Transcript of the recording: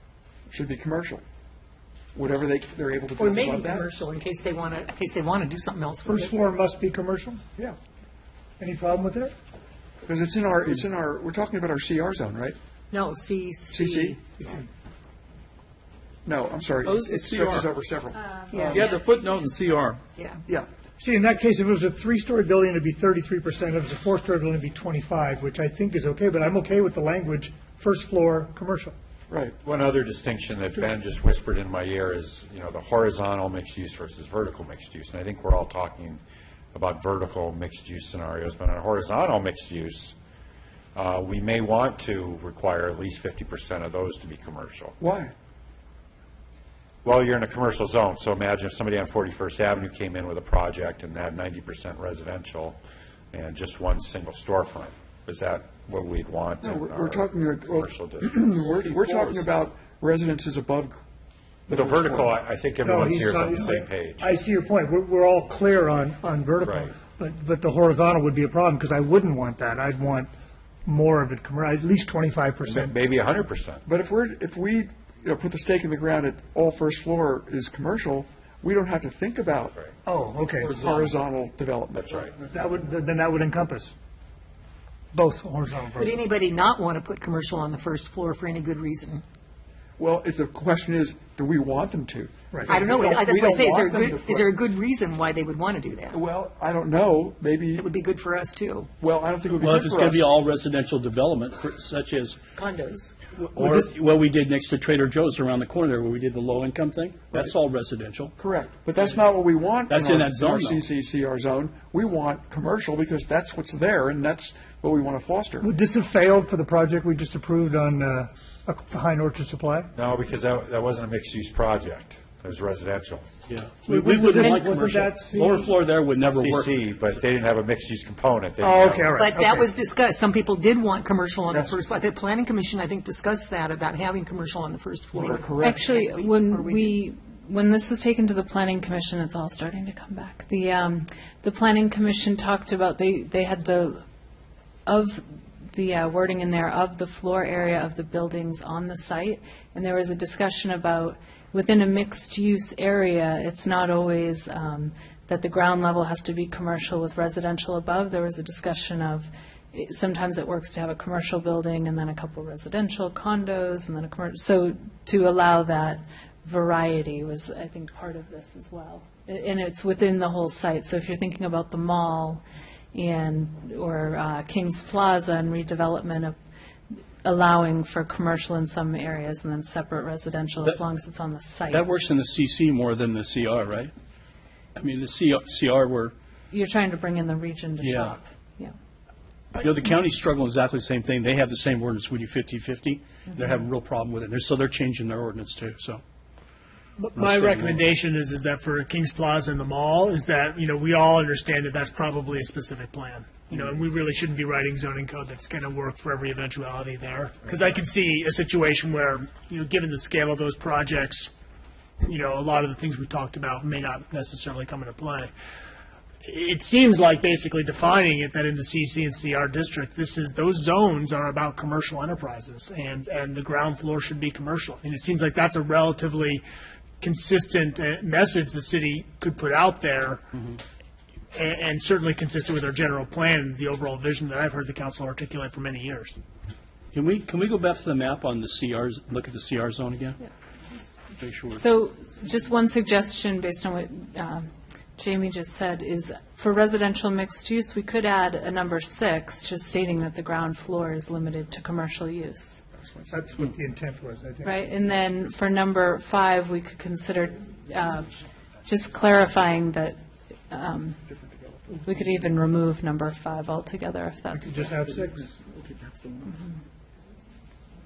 should be commercial. Whatever they, they're able to do Or above that. maybe commercial, in case they want to, in case they want to do something else with First it. floor must be commercial? Yeah, Any problem with that? because it's in our, it's in our, we're talking about our CR zone, right? No, CC. CC? No, I'm sorry. Oh, this It- is It stretches CR. over several. Yeah, the footnote in CR. Yeah. Yeah, See, in that case, if it was a three-story building, it'd be thirty-three percent, if it's a four-story building, it'd be twenty-five, which I think is okay, but I'm okay with the language, first floor, commercial. right. One other distinction that Ben just whispered in my ear is, you know, the horizontal mixed use versus vertical mixed use. And I think we're all talking about vertical mixed use scenarios, but on horizontal mixed use, uh, we may want to require at least fifty percent of those to be commercial. Why? Well, you're in a commercial zone, so imagine if somebody on Forty-first Avenue came in with a project and had ninety percent residential and just one single storefront. Is that what we'd want No, in we're we're our talking, about- well, commercial districts? we're, we're talking about residences above. The vertical, I I think No, everyone's he's here is on talking- the same page. I see your point. We're, we're all clear on, on vertical. Right. But, but the horizontal would be a problem because I wouldn't want that. I'd want more of it, commer- at least twenty-five Ma- percent. Maybe hundred percent. But if we're, if we, you know, put the stake in the ground at all first floor is commercial, we don't have to think about Right. Oh, okay. horizontal development. That's right. That would, then that would encompass both horizontal and Would vertical. anybody not want to put commercial on the first floor for any good reason? Well, if the question is, do we want them to? Right. I don't know, We don't- that's we why I don't say, is there, a want them good to is put- there a good reason why they would want to do that? Well, I don't know, maybe, It would be good for us, too, well, I don't think it would be Well, if good it's for going to be us. all residential development, for- such as, condos. or what we did next to Trader Joe's around the corner there, where we did the low-income thing, that's all residential. Correct, but that's not what we want. That's in our- that zone, Our though. CCCR zone, we want commercial because that's what's there and that's what we want to foster. Would this have failed for the project we just approved on, uh, Oc- behind Orchard Supply? No, because that, that wasn't a mixed-use project. It was residential. Yeah. We we wouldn't Wasn't like that commercial. C? Lower floor there would never work. CC, but they didn't have a mixed-use component. They Oh, didn't okay, have- all right. But that okay. was discussed, some people did want commercial on the Yes. first floor. The planning commission, I think, discussed that, about having commercial on the first floor. Correct. Actually, And or when we, when this was taken to the planning commission, it's all starting to come back. The, um, the planning commission talked about, they, they had the, of the uh, wording in there, of the floor area of the buildings on the site, and there was a discussion about, within a mixed-use area, it's not always um, that the ground level has to be commercial with residential above. There was a discussion of, it- sometimes it works to have a commercial building and then a couple residential condos and then a commercial, so to allow that variety was, I think, part of this as well. A- And it's within the whole site, so if you're thinking about the mall and, or uh, Kings Plaza and redevelopment of allowing for commercial in some areas and then separate residential as That- long as it's on the site. That works in the CC more than the CR, right? I mean, the CR CR were, You're trying to bring in the region to Yeah. shop. Yeah. you know, the county's struggling exactly the same thing. They have the same ordinance, we do 50/50. They're having a real problem with it, They're- so they're changing their ordinance too, so. My recommendation is, is that for Kings Plaza and the mall, is that, you know, we all understand that that's probably a specific plan. You know, and we really shouldn't be writing zoning code that's going to work for every eventuality there. Because I could see a situation where, you know, given the scale of those projects, you know, a lot of the things we've talked about may not necessarily come into play. It seems like basically defining it that in the CC and CR district, this is, those zones are about commercial enterprises and, and the ground floor should be commercial. And it seems like that's a relatively consistent uh, message the city could put out there a- and certainly consistent with our general plan, the overall vision that I've heard the council articulate for many years. Can we, can we go back to the map on the CRs, look at the CR zone again? Make sure. we're- So just one suggestion based on what um, Jamie just said is for residential mixed use, we could add a number six, just stating that the ground floor is limited to commercial use, That's what the intent was, I think. right? And then for number five, we could consider uh, just clarifying that um, we could even remove number five altogether if that's. Just have six.